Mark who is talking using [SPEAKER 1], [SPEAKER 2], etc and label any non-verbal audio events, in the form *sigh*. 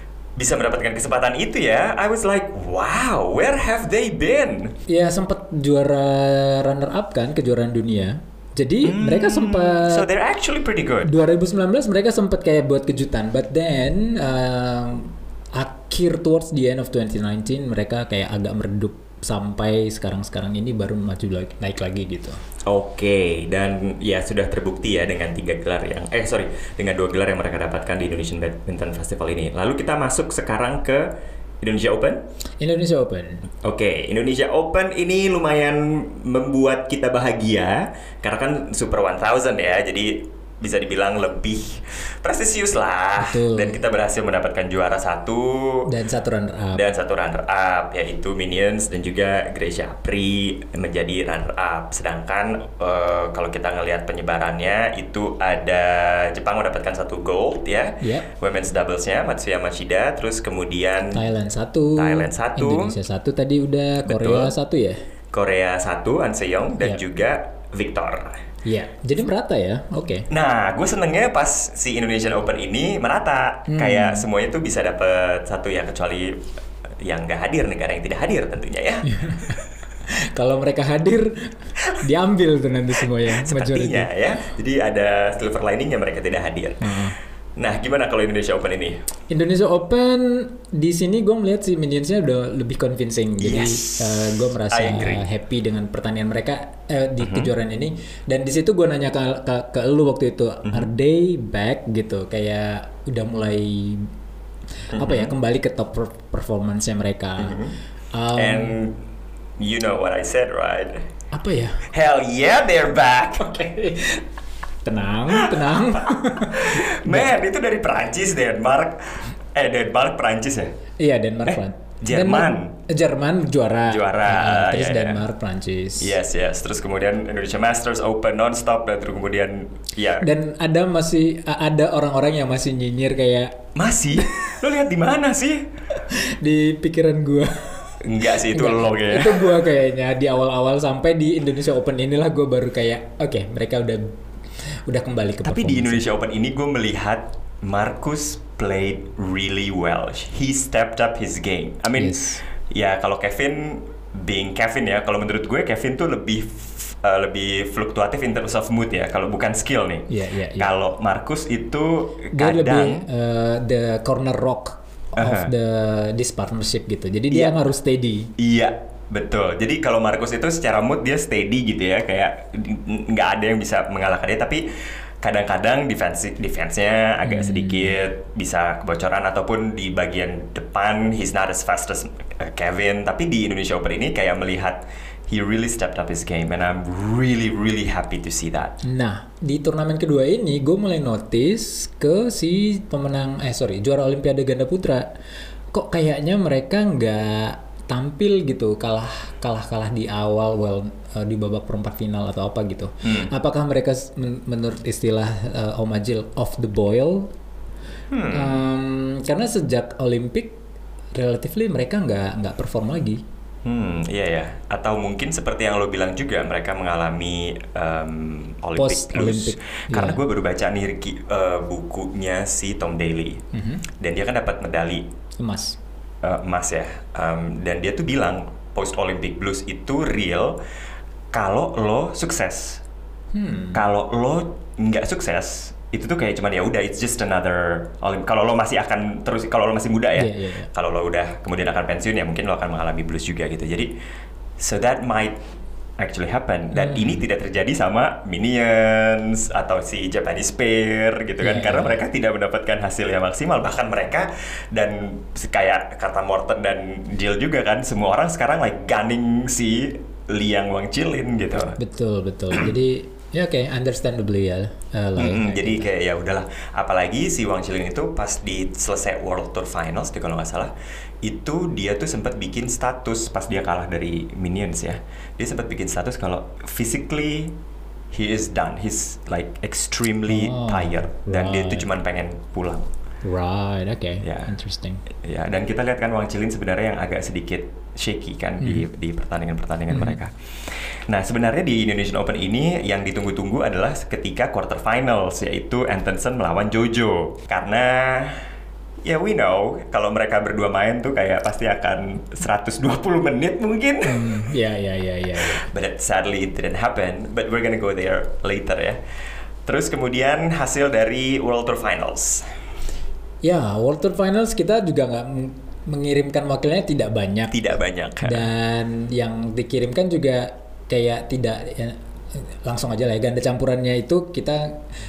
[SPEAKER 1] bisa mendapatkan kesempatan itu ya. I was like wow where have they been?
[SPEAKER 2] Ya sempat juara runner up kan kejuaraan dunia. Jadi mereka sempat
[SPEAKER 1] so they're actually pretty good.
[SPEAKER 2] 2019 mereka sempat kayak buat kejutan, but then um, akhir towards the end of 2019 mereka kayak agak meredup sampai sekarang-sekarang ini baru maju lagi, naik lagi gitu.
[SPEAKER 1] Oke, dan ya sudah terbukti ya dengan tiga gelar yang eh sorry dengan dua gelar yang mereka dapatkan di Indonesian Badminton Festival ini. Lalu kita masuk sekarang ke Indonesia Open.
[SPEAKER 2] Indonesia Open.
[SPEAKER 1] Oke, Indonesia Open ini lumayan membuat kita bahagia karena kan Super 1000 ya. Jadi bisa dibilang lebih prestisius lah.
[SPEAKER 2] Betul.
[SPEAKER 1] Dan kita berhasil mendapatkan juara satu
[SPEAKER 2] Dan satu runner up.
[SPEAKER 1] dan satu runner up yaitu Minions dan juga Gracia Apri menjadi runner up. Sedangkan eh, kalau kita ngelihat penyebarannya itu ada Jepang mendapatkan satu gold ya,
[SPEAKER 2] Yep.
[SPEAKER 1] women's doublesnya Matsuya Machida, terus kemudian
[SPEAKER 2] Thailand satu,
[SPEAKER 1] Thailand satu.
[SPEAKER 2] Indonesia satu tadi udah Korea
[SPEAKER 1] Betul.
[SPEAKER 2] satu ya.
[SPEAKER 1] Korea satu An Seong dan
[SPEAKER 2] Yep.
[SPEAKER 1] juga Victor.
[SPEAKER 2] Iya, jadi merata ya. Oke.
[SPEAKER 1] Nah, gue senengnya pas si Indonesian Open ini merata,
[SPEAKER 2] Hmm.
[SPEAKER 1] kayak semuanya tuh bisa dapet satu ya kecuali yang nggak hadir negara yang tidak hadir tentunya ya. *laughs*
[SPEAKER 2] Kalau mereka hadir, *laughs* diambil tuh nanti semuanya.
[SPEAKER 1] Sepertinya ya. Jadi ada silver liningnya mereka tidak hadir.
[SPEAKER 2] Hmm.
[SPEAKER 1] Nah, gimana kalau Indonesia Open ini?
[SPEAKER 2] Indonesia Open di sini gue melihat si Minionsnya udah lebih convincing. Jadi
[SPEAKER 1] Yes.
[SPEAKER 2] gue merasa happy dengan pertandingan mereka eh, di
[SPEAKER 1] Mhm.
[SPEAKER 2] kejuaraan ini. Dan di situ gue nanya ke, ke ke lu waktu itu,
[SPEAKER 1] Mhm.
[SPEAKER 2] are they back gitu? Kayak udah mulai apa
[SPEAKER 1] Mhm.
[SPEAKER 2] ya kembali ke top per- performance-nya mereka. Um,
[SPEAKER 1] And you know what I said, right?
[SPEAKER 2] apa ya?
[SPEAKER 1] Hell yeah, they're back. *laughs*
[SPEAKER 2] Tenang, tenang. *laughs*
[SPEAKER 1] Man, itu dari Perancis, Denmark. Eh, Denmark, Perancis ya?
[SPEAKER 2] Iya Denmark
[SPEAKER 1] Eh, Jerman.
[SPEAKER 2] Denmark- Jerman juara.
[SPEAKER 1] Juara,
[SPEAKER 2] Ah, terus
[SPEAKER 1] iya, iya.
[SPEAKER 2] Denmark, Prancis.
[SPEAKER 1] Yes, yes. Terus kemudian Indonesia Masters Open non-stop dan terus kemudian ya
[SPEAKER 2] Dan ada masih ada orang-orang yang masih nyinyir kayak
[SPEAKER 1] masih. Lo lihat di mana sih? *laughs*
[SPEAKER 2] di pikiran gua.
[SPEAKER 1] Enggak sih itu
[SPEAKER 2] Enggak,
[SPEAKER 1] lo kayaknya.
[SPEAKER 2] Itu gua kayaknya di awal-awal sampai di Indonesia Open inilah gua baru kayak oke, mereka udah udah kembali ke
[SPEAKER 1] Tapi di. Indonesia Open ini gue melihat Marcus played really well. He stepped up his game. I mean,
[SPEAKER 2] Yes.
[SPEAKER 1] ya kalau Kevin being Kevin ya, kalau menurut gue Kevin tuh lebih uh, lebih fluktuatif in terms of mood ya. Kalau bukan skill nih.
[SPEAKER 2] Iya, iya, iya.
[SPEAKER 1] Kalau Marcus itu
[SPEAKER 2] Dia lebih uh, the corner rock of
[SPEAKER 1] Aha.
[SPEAKER 2] the this partnership gitu. Jadi dia
[SPEAKER 1] Iya.
[SPEAKER 2] harus steady.
[SPEAKER 1] Iya, betul. Jadi kalau Marcus itu secara mood dia steady gitu ya, kayak nggak ada yang bisa mengalahkan dia. Tapi kadang-kadang defense defense-nya agak
[SPEAKER 2] Hmm.
[SPEAKER 1] sedikit bisa kebocoran ataupun di bagian depan he's not as fast as uh, Kevin. Tapi di Indonesia Open ini kayak melihat he really stepped up his game and I'm really really happy to see that.
[SPEAKER 2] Nah, di turnamen kedua ini gue mulai notice ke si pemenang eh sorry juara Olimpiade ganda putra. Kok kayaknya mereka nggak tampil gitu kalah kalah kalah di awal well eh, di babak perempat final atau apa gitu.
[SPEAKER 1] Hmm.
[SPEAKER 2] Apakah mereka men- menurut istilah eh, Om Ajil off the boil?
[SPEAKER 1] Hmm.
[SPEAKER 2] Em, karena sejak Olimpik relatively mereka nggak nggak perform lagi.
[SPEAKER 1] Hmm, iya ya. Atau mungkin seperti yang lo bilang juga, mereka mengalami um, Olympic
[SPEAKER 2] Post
[SPEAKER 1] blues.
[SPEAKER 2] Olympic,
[SPEAKER 1] Karena
[SPEAKER 2] iya.
[SPEAKER 1] gue baru baca nih Ricky, uh, bukunya si Tom Daly,
[SPEAKER 2] Mhm.
[SPEAKER 1] dan dia kan dapat medali
[SPEAKER 2] Emas.
[SPEAKER 1] Uh, emas ya. Um, dan dia tuh bilang post Olympic blues itu real kalau lo sukses.
[SPEAKER 2] Hmm.
[SPEAKER 1] Kalau lo nggak sukses, itu tuh kayak cuman ya udah it's just another Olim- kalau lo masih akan terus kalau lo masih muda ya.
[SPEAKER 2] Iya, iya, iya.
[SPEAKER 1] Kalau lo udah kemudian akan pensiun ya mungkin lo akan mengalami blues juga gitu. Jadi so that might actually happen dan
[SPEAKER 2] Hmm.
[SPEAKER 1] ini tidak terjadi sama Minions atau si Japanese Pair gitu kan
[SPEAKER 2] Iya,
[SPEAKER 1] karena mereka tidak mendapatkan hasil yang maksimal bahkan mereka dan kayak kata Morton dan Jill juga kan semua orang sekarang like gunning si Liang Wang Chilin gitu.
[SPEAKER 2] Betul betul. Jadi ya oke understandably ya. lah ya,
[SPEAKER 1] Mm-mm,
[SPEAKER 2] kayak
[SPEAKER 1] jadi
[SPEAKER 2] gitu.
[SPEAKER 1] kayak ya udahlah. Apalagi si Wang Chilin itu pas di selesai World Tour Finals, kalau nggak salah, itu dia tuh sempat bikin status pas dia kalah dari Minions ya. Dia sempat bikin status kalau physically he is done, he's like extremely
[SPEAKER 2] Oh,
[SPEAKER 1] tired dan dia
[SPEAKER 2] right.
[SPEAKER 1] tuh cuman pengen pulang.
[SPEAKER 2] Right, oke,
[SPEAKER 1] Ya.
[SPEAKER 2] interesting.
[SPEAKER 1] Ya, dan kita lihat kan Wang Chilin sebenarnya yang agak sedikit shaky kan di
[SPEAKER 2] Hmm.
[SPEAKER 1] di pertandingan-pertandingan mereka. Nah, sebenarnya di Indonesian Open ini yang ditunggu-tunggu adalah ketika quarterfinals yaitu Antonsen melawan Jojo. Karena ya we know kalau mereka berdua main tuh kayak pasti akan 120 menit mungkin.
[SPEAKER 2] Hmm, ya ya ya ya. ya. *laughs*
[SPEAKER 1] But sadly it didn't happen. But we're gonna go there later ya. Terus kemudian hasil dari World Tour Finals.
[SPEAKER 2] Ya, World Tour Finals kita juga nggak meng- mengirimkan wakilnya tidak banyak
[SPEAKER 1] Tidak banyak.
[SPEAKER 2] dan yang dikirimkan juga kayak tidak ya, langsung aja lah ya ganda campurannya itu kita